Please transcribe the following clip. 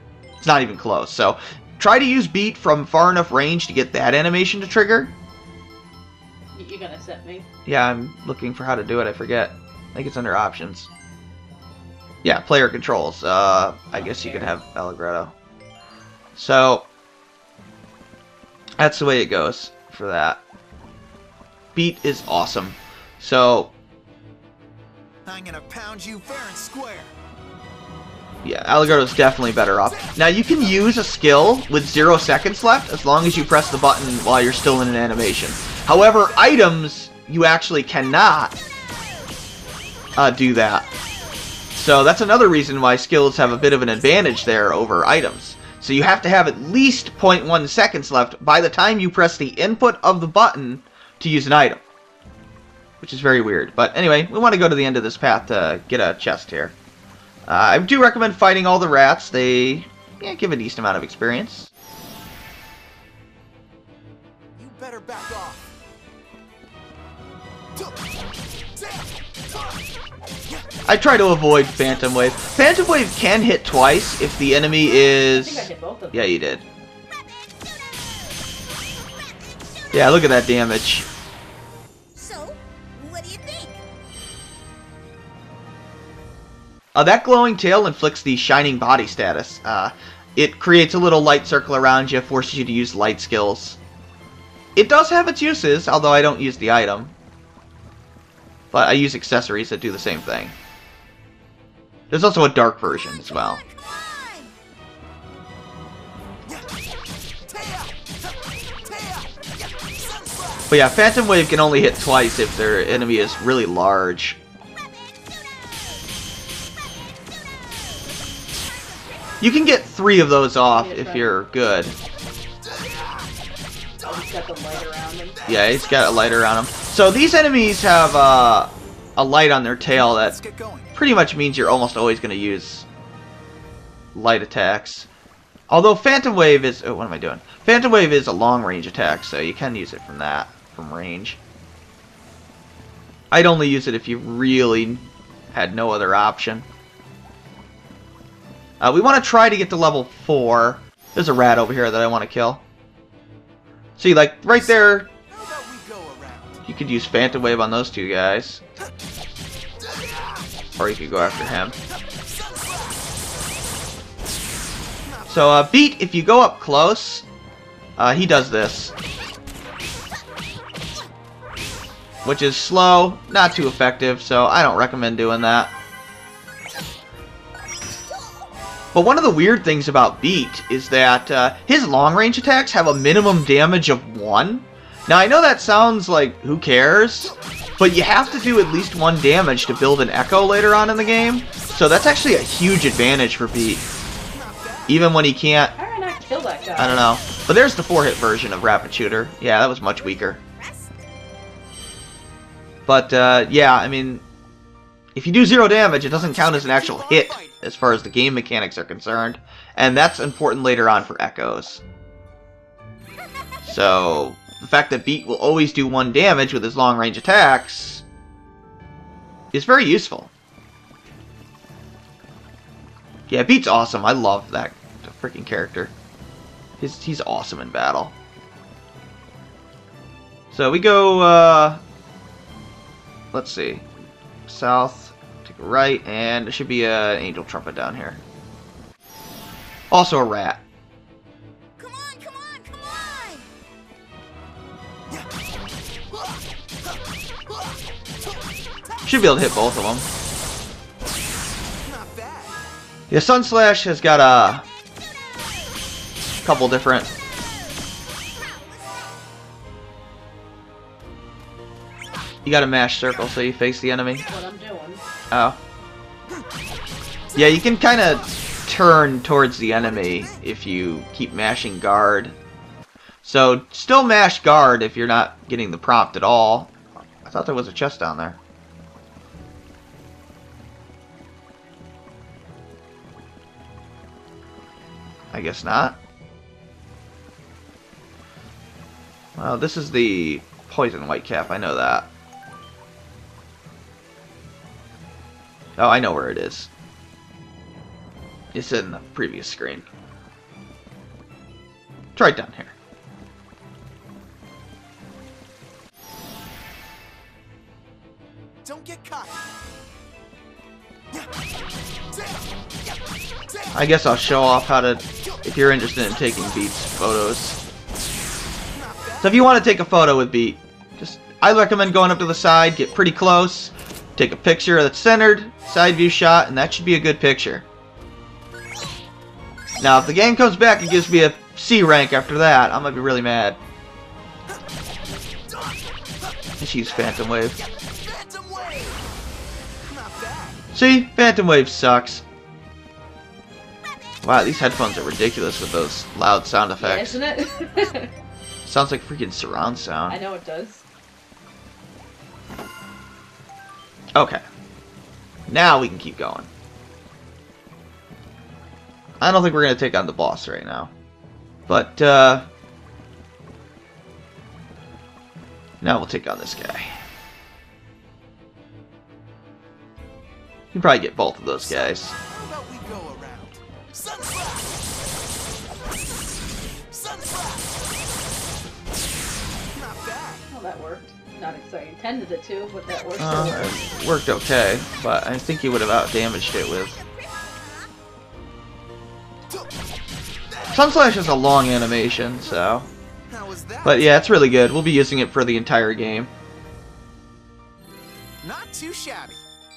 It's not even close. So try to use Beat from far enough range to get that animation to trigger. You're gonna set me. Yeah, I'm looking for how to do it. I forget. I think it's under options. Yeah, player controls. Uh, I guess you can have Allegretto. So that's the way it goes for that. Beat is awesome. So I'm gonna pound you fair and square. yeah, Allegretto's definitely better off. Now you can use a skill with zero seconds left as long as you press the button while you're still in an animation. However, items you actually cannot uh, do that. So that's another reason why skills have a bit of an advantage there over items. So you have to have at least 0.1 seconds left by the time you press the input of the button to use an item. Which is very weird. But anyway, we want to go to the end of this path to get a chest here. Uh, I do recommend fighting all the rats. They yeah, give a decent amount of experience. You better back off. I try to avoid Phantom Wave. Phantom Wave can hit twice if the enemy I think I is... hit both of them. Yeah, you did. Yeah, look at that damage. So, what do you think? Uh, that glowing tail inflicts the shining body status. Uh, it creates a little light circle around you, forces you to use light skills. It does have its uses, although I don't use the item. But I use accessories that do the same thing. There's also a dark version as well. But yeah, Phantom Wave can only hit twice if their enemy is really large. You can get three of those off if you're good. Oh, he's got the light around him. Yeah, he's got a light around him. So these enemies have uh, a light on their tail that pretty much means you're almost always going to use light attacks. Although Phantom Wave is... Oh, what am I doing? Phantom Wave is a long-range attack, so you can use it from that, from range. I'd only use it if you really had no other option. Uh, we want to try to get to level 4 There's a rat over here that I want to kill. See, like, right there, you could use Phantom Wave on those two guys. Or you could go after him. So, uh, Beat, if you go up close, uh, he does this. Which is slow, not too effective, so I don't recommend doing that. But one of the weird things about Beat is that uh, his long-range attacks have a minimum damage of 1. Now, I know that sounds like, who cares? But you have to do at least one damage to build an Echo later on in the game. So that's actually a huge advantage for Pete. Even when he can't, How did I not kill that guy? I don't know. But there's the 4-hit version of Rapid Shooter. Yeah, that was much weaker. But, uh, yeah, I mean, if you do zero damage, it doesn't count as an actual hit as far as the game mechanics are concerned. And that's important later on for Echoes. So, the fact that Beat will always do one damage with his long range attacks is very useful. Yeah, Beat's awesome. I love that freaking character. He's, he's awesome in battle. So we go, uh, let's see, south, take a right, and there should be an angel trumpet down here. Also a rat. Should be able to hit both of them. Yeah, Sun Slash has got a couple different. You gotta mash circle so you face the enemy. What I'm doing. Oh. Yeah, you can kind of turn towards the enemy if you keep mashing guard. So, still mash guard if you're not getting the prompt at all. I thought there was a chest down there. I guess not. Well, this is the poison white cap, I know that. Oh, I know where it is. It's in the previous screen. It's right down here. Don't get caught. I guess I'll show off how to, if you're interested in taking Beat's photos. So if you want to take a photo with Beat, just, I recommend going up to the side, get pretty close, take a picture that's centered, side view shot, and that should be a good picture. Now, if the game comes back and gives me a C rank after that, I'm gonna be really mad. Phantom Wave. Phantom Wave. See? Phantom Wave sucks. Wow, these headphones are ridiculous with those loud sound Yeah, effects. isn't it? Sounds like freaking surround sound. I know it does. Okay. Now we can keep going. I don't think we're going to take on the boss right now. But, uh... Now we'll take on this guy. You can probably get both of those guys. How about we go around? Sunflower. Sunflower. Not bad. Well, that worked. Not as I intended it to, but that worked. Uh, still worked. it worked okay, but I think he would have outdamaged it with... Sunslash is a long animation, so... How was that? But yeah, it's really good. We'll be using it for the entire game. Not too shabby.